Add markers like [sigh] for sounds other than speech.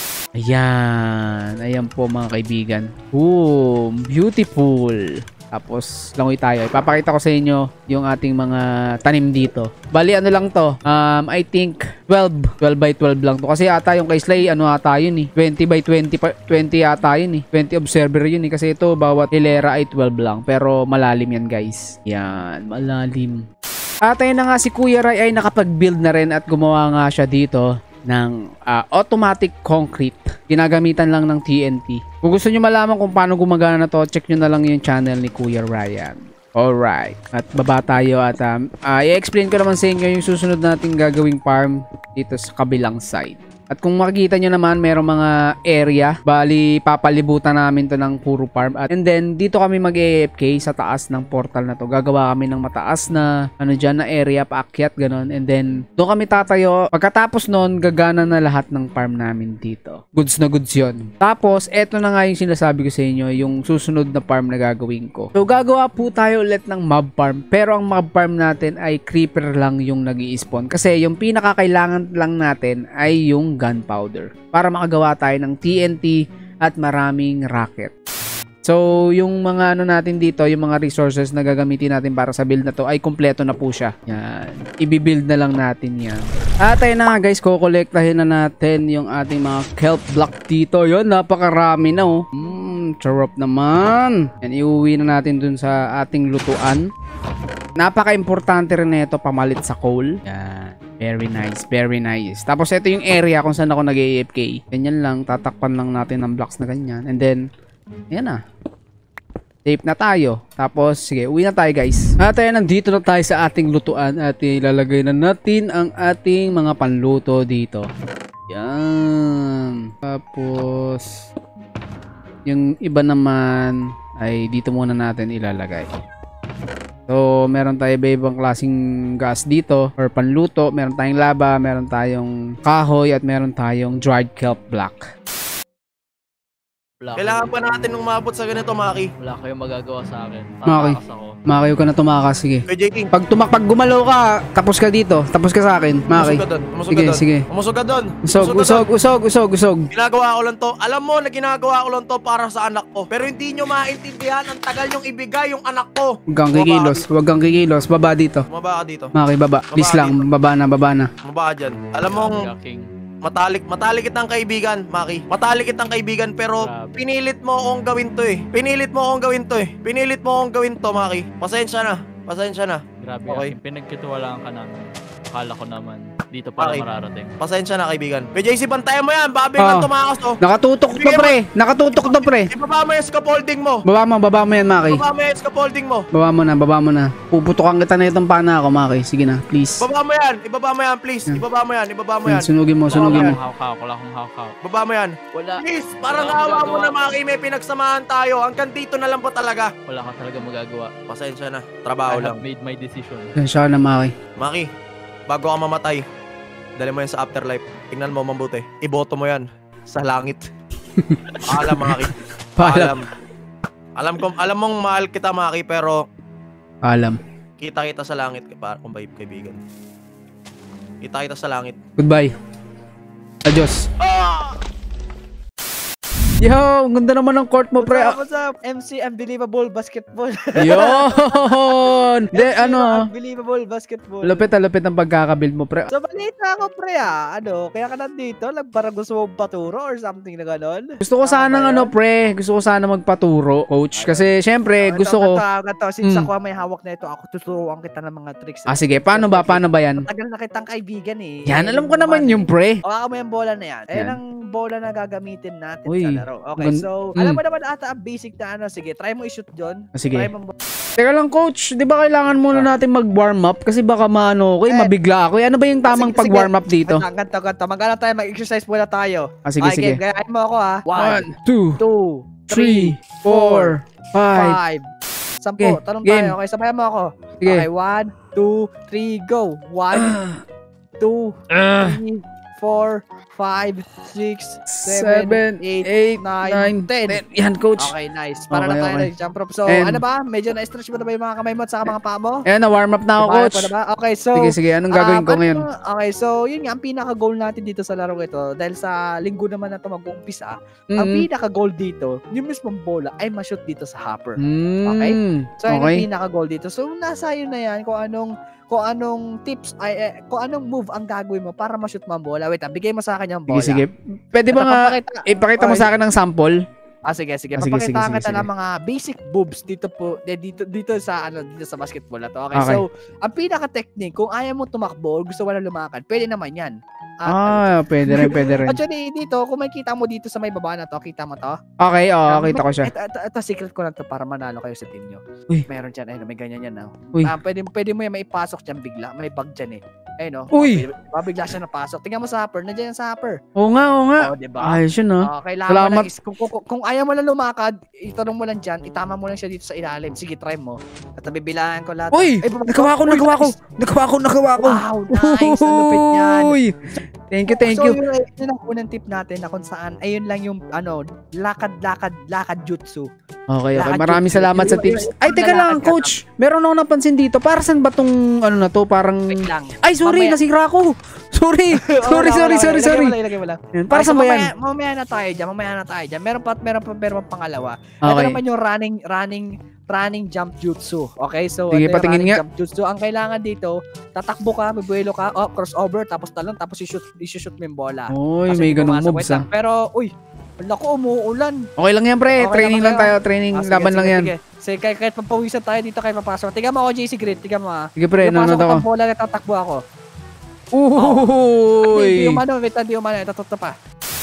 Ayan. Ayan po mga kaibigan. Boom. Beautiful. Tapos, langoy tayo. Ipapakita ko sa inyo yung ating mga tanim dito. Bali, ano lang to? Um, I think 12. 12 by 12 lang to. Kasi ata yung kay Slay, ano ata yun eh. 20 by 20, 20 ata yun eh. 20 observer yun eh. Kasi ito, bawat hilera ay 12 lang. Pero malalim yan guys. Yan, malalim. At na nga si Kuya Ray ay nakapag-build na rin at gumawa nga siya dito ng uh, automatic concrete. Ginagamitan lang ng TNT. Kung gusto nyo malaman kung paano gumagana na to, check nyo na lang yung channel ni Kuya Ryan. Alright. At baba tayo at um, uh, i-explain ko naman sa inyo yung susunod nating gagawing farm dito sa kabilang side. At kung makikita nyo naman, merong mga area. Bali, papalibutan namin to ng puro farm. At, and then, dito kami mag-AFK sa taas ng portal na to. Gagawa kami ng mataas na, ano dyan, na area, paakyat, ganun. And then, doon kami tatayo. Pagkatapos nun, gagana na lahat ng farm namin dito. Goods na goods yon. Tapos, eto na nga yung sinasabi ko sa inyo, yung susunod na farm na gagawin ko. So, gagawa po tayo ulit ng mob farm. Pero ang mob farm natin ay creeper lang yung nag spawn Kasi yung pinakakailangan lang natin ay yung gunpowder para makagawa tayo ng TNT at maraming rocket. So, yung mga ano natin dito, yung mga resources na gagamitin natin para sa build na to ay kumpleto na po siya. Yan. Ibi-build na lang natin yan. At ayun na nga guys, kukolektahin na natin yung ating mga kelp block dito. Yun, napakarami na oh. Mmm, charop naman. Yan, iuwi na natin dun sa ating lutuan. Napaka-importante rin nito pamalit sa coal. Yan. Very nice, very nice. Tapos ito yung area kung saan ako nag-AFK. Ganyan lang, tatakpan lang natin ng blocks na ganyan. And then, ayan na. Safe na tayo. Tapos, sige, uwi na tayo guys. At ayan, nandito na tayo sa ating lutuan at ilalagay na natin ang ating mga panluto dito. Yan. Tapos, yung iba naman ay dito muna natin ilalagay. So, meron tayo iba ibang klaseng gas dito or panluto. Meron tayong lava, meron tayong kahoy at meron tayong dried kelp black. Wala Kailangan pa natin umabot sa ganito, Maki. Wala kayong magagawa sa akin. Maki. ako. Maki, ka na tumakas. Sige. Kay. Pag tumak pag gumalaw ka, tapos ka dito. Tapos ka sa akin. Maki. Umusog ka doon. Umusog Sige, ka doon. sige. Umusog ka doon. Usog, usog, usog, usog, usog. Ginagawa ko lang to. Alam mo na ginagawa ko lang to para sa anak ko. Pero hindi nyo maintindihan ang tagal nyong ibigay yung anak ko. Huwag kang kikilos. Huwag kang kikilos. Baba dito. Maba ka dito. Maki, baba. Please lang. Baba na, baba na. Maba ka dyan. Alam mo, Yaking. Matalik, matalik kitang kaibigan, Maki. Matalik kitang kaibigan pero Grabe. pinilit mo akong gawin to eh. Pinilit mo akong gawin to eh. Pinilit mo akong gawin to, Maki. Pasensya na. Pasensya na. Grabe Okay. Pinagkituwalaan ka namin. Akala ko naman, dito pala Bakit? mararating. Pasensya na kaibigan. Kay JC, bantayan mo yan. Baka Ah. biglang tumakas to. Nakatutok to pre. Nakatutok to pre. Ibaba mo yung scaffolding mo. Baba mo, baba mo yan Maki. Ibaba mo yung scaffolding mo. Baba mo na, baba mo na. Puputukan kita na itong pana ako Maki. Sige na, please. Ibaba mo yan. Ibaba mo yan, please. Yan. Ibaba mo yan. Ibaba mo Yan, yan. sunugin mo, Baba sunugin mo. Hawk-hawk, wala akong hawk-hawk. Ibaba mo yan. Wala, Please, parang awa mo na Maki. May pinagsamahan tayo. Hanggang dito na lang po talaga. wala ka talaga magagawa. Pasensya na. I Trabaho lang. have made my decision. Yan siya na Maki. Maki, bago ka mamatay, dali mo yan sa afterlife. Tingnan mo mabuti. Iboto mo yan sa langit. [laughs] Paalam, Maki. Paalam. Alam ko, alam mong mahal kita, Maki, pero Alam. kita kita sa langit, kung kaibigan. Kita kita sa langit. Goodbye. Adios. Ah! Yo, ang ganda naman ng court mo, pre. What's up? MC Unbelievable Basketball. [laughs] Yun! [laughs] De, MC ano, Unbelievable Basketball. lupit na lupit ang pagkakabuild mo, pre. So, balita ako, pre, ah. Ano, kaya ka nandito? Like, parang gusto mo paturo or something na gano'n? Gusto ko Tama sana ano, pre. Gusto ko sana magpaturo, coach. Kasi, syempre, Ito, gusto ko... Ito, ito, since Mm. ako may hawak na ito, ako tuturuan kita ng mga tricks. Ah, sige. Paano ba? Paano ba yan? Tagal na kitang kaibigan eh. Yan, alam ko naman yung pre. O, ako mo yung bola na yan. Ayan Yan. ang bola na gagamitin natin Uy, sa laro. Okay, gan- so, Mm. alam mo naman ata ang basic na ano. Sige, try mo i-shoot dyan. Ah, sige. Try mo Teka lang, coach. Di ba kailangan muna natin mag-warm up? Kasi baka maano ko, eh, Eh. mabigla ako. eh. Ano ba yung tamang Sige, pag-warm up dito? Ganto, ganto, ganto. Mag-ano tayo, mag-exercise muna tayo. Ah, sige, okay, sige. gayahin mo ako ha. One, two, two, three, four, five. five, sampu. Okay, Tanong game. tayo. Okay, sabayan mo ako. Sige. Okay, one, two, three, go. One, two, Ah, three, four, five, six, seven, seven, eight, eight, nine, nine, ten. ten. Yan, coach. Okay, nice. Para Okay, na tayo okay. nag-jump rope. So, And- ano ba? Medyo na-stretch mo na ba yung mga kamay mo at saka mga paa mo? Ayan, na-warm up na ako, coach. pa na ba? Okay, so... Sige, sige. Anong gagawin Ah, ko ngayon? Okay, so yun nga, ang pinaka-goal natin dito sa laro ito, dahil sa linggo naman na ito mag-uumpisa, ang Mm. pinaka-goal dito, yung mismong bola ay ma-shoot dito sa hopper. Mm. Okay? So, yun Okay. ang pinaka-goal dito. So, nasa yun na yan kung anong kung anong tips ay eh, kung anong move ang gagawin mo para ma-shoot mo ang bola. Wait, ah, bigay mo sa akin yung bola. Sige, sige. Pwede ba nga, ipakita mo Okay. sa akin ng sample? Ah, sige, sige. Ah, sige, Papakita sige, sige, kita sige. ng mga basic moves dito po, de, dito dito sa ano dito sa basketball na to. Okay, Okay. so ang pinaka technique kung ayaw mo tumakbo, gusto mo lang lumakad, pwede naman 'yan. Ah, Ah, pwede rin, pwede rin. Actually, dito, kung makikita mo dito sa may baba na to, kita mo to? Okay, oo, Um, kita ko siya. Ito, ito, ito, secret ko lang to para manalo kayo sa team nyo. Uy. Meron dyan, ayun, may ganyan yan. No? Uy. Ah, pwede, pwede mo yan maipasok dyan bigla. May bag dyan eh. Ayun, no? Uy. Pwede- Mabigla siya napasok. Tingnan mo sa upper. Nandiyan yan sa upper. Oo nga, oo nga. Oh, diba? Ayos yun, ah. Oh, kailangan mo Salamat. lang is, kung, kung, kung ayaw mo lang lumakad, itanong mo lang dyan, itama mo lang siya dito sa ilalim. Sige, try mo. At bibilangan ko lahat. Uy! Ay. Nagawa ko, Uy, nagawa ko! Nagawa ko, nagawa ko! Wow, nice. Ang lupit niyan. Uy! Thank you, thank so, you. yun, yun ang unang tip natin na kung saan, ayun lang yung, ano, lakad, lakad, lakad jutsu. Okay, okay. Lakad Maraming salamat sa tips. Ay, teka lang, coach. Meron ako napansin dito. Para saan ba tong, ano na to? Parang... Ay, sorry, Mamaya- nasira ko. [laughs] Sorry. [laughs] Sorry, sorry, sorry, sorry. Ilagay mo lang, ilagay mo lang. Yan, Para saan so ba yan? Mamaya, na tayo dyan, mamaya na tayo dyan. Meron pa, meron pa, meron pa pangalawa. Ito Okay. naman yung running, running, running jump jutsu. Okay, so Sige, yung patingin running nga. jump jutsu. Ang kailangan dito, tatakbo ka, bibuelo ka, oh, crossover, tapos talon, tapos i-shoot, i-shoot mo yung bola. Uy, may ganung moves ah. Pero, uy, naku, umuulan. Okay lang yan, pre. Okay Training lang tayo. Training, Ah, sige, laban sige, lang yan. Sige, sige kahit, kahit papawisan tayo dito kayo papasok. Tingnan mo ako, JC Grid. Tingnan mo ah. Sige, pre. Nanonood ako. ng bola, tatakbo ako. Hindi Uy! yung ano, wait, hindi yung ano, ito, ito, ito pa.